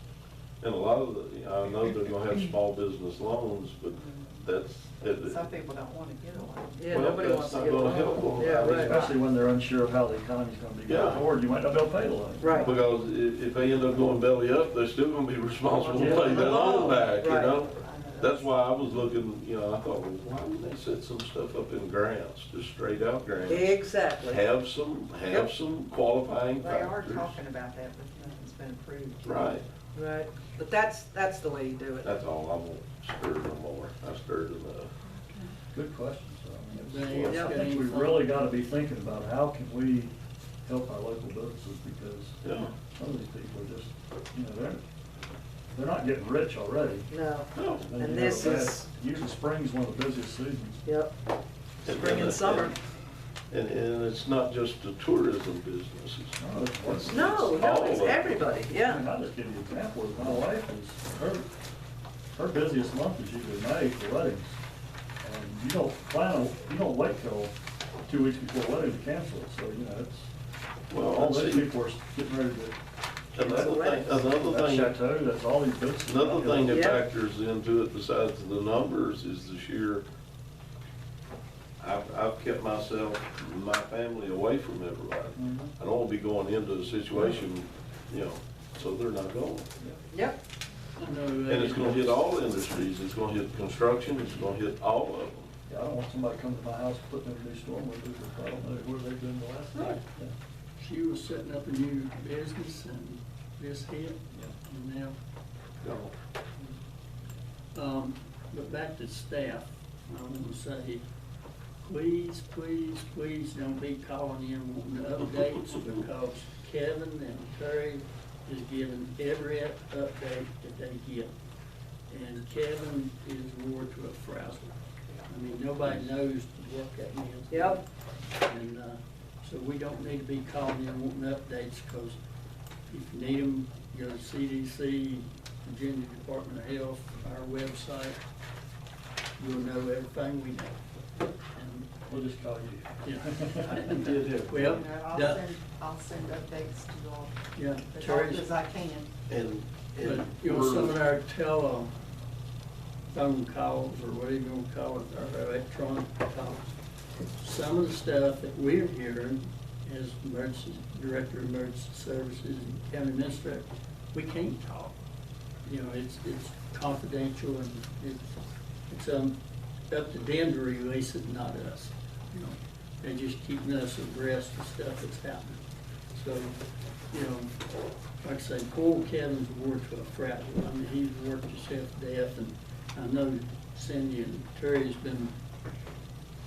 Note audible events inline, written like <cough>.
And a lot of the, I know they're gonna have small business loans, but that's, it- Some people don't want to get a loan. yeah, Well, nobody that's wants to not get gonna along. help. Yeah, right. Especially when they're unsure of how the economy's gonna be going Yeah. forward, you might not be able to pay the loan. Right. Because if, if they end up going belly up, they're still gonna be <laughs> responsible Yeah. to pay that loan back, you Right. know? That's why I was looking, you know, I thought, well, why wouldn't they set some stuff up in grants, just straight out grants? Exactly. Have some, have Yep. some qualifying They are factors. talking about that, but nothing's been approved. Right, Right. But that's, that's the way you do it. that's all, I won't stir no more, I stirred enough. Good question, so I mean, Yeah. it's- I think we really gotta be thinking about how can we help our local businesses because Yeah, some of these people are just, you know, they're, they're not getting rich already. No, no. They And have this that- is- Usually spring's one of the busiest seasons. yep, spring and summer. And, and it's not just the tourism businesses. No, it's- it's- No, no, it's All of it. everybody, I mean, yeah. I'll just give you an example, of my wife is, her, her busiest month is usually May for weddings. And you don't plan, a- you don't wait till two weeks before wedding to cancel it, so, you know, it's, Well, all and those see, people are getting ready to Another thing, another That thing. chateau, that's all these businesses. Another thing that Yeah. factors into it besides the numbers is the sheer, I've, I've kept myself, and my family away from everybody. Mhm. I don't wanna be going into a situation, you know, so they're not going. Yep, I know, uh, And it's gonna hit all industries, it's gonna hit construction, it's gonna hit all of them. Yeah, I don't want somebody coming to my house putting in new storm windows, if I don't know where they've been the last night. She was setting up a new business and this hit, and now No. Um, but back to staff, I want to say, please, please, please don't be calling in wanting updates because Kevin and Terry is giving every update that they get. And Kevin is more to a frazzle. I mean, nobody knows what that means. Yep. And, uh, so we don't need to be calling in wanting updates because if you need them, go to CDC, Virginia Department of Health, our website. You'll know everything we know. We'll just call <laughs> you. And, yeah. Well, You know, I'll yeah, send, I'll send updates to you all yeah, as Terry's, often as I can. And, but and you know, some of we're, our tele, phone calls or whatever you wanna call it, our electronic calls. Some of the stuff that we're hearing as emergency, director of emergency services and county administrator, we can't talk. You know, it's, it's confidential and it's, it's, um, up to them to release it, not us. You know, they're just keeping us abreast of stuff that's happening. So, you know, like I say, poor Kevin's worked to a frazzle. I mean, he's worked himself to death and I know Cindy and Terry's been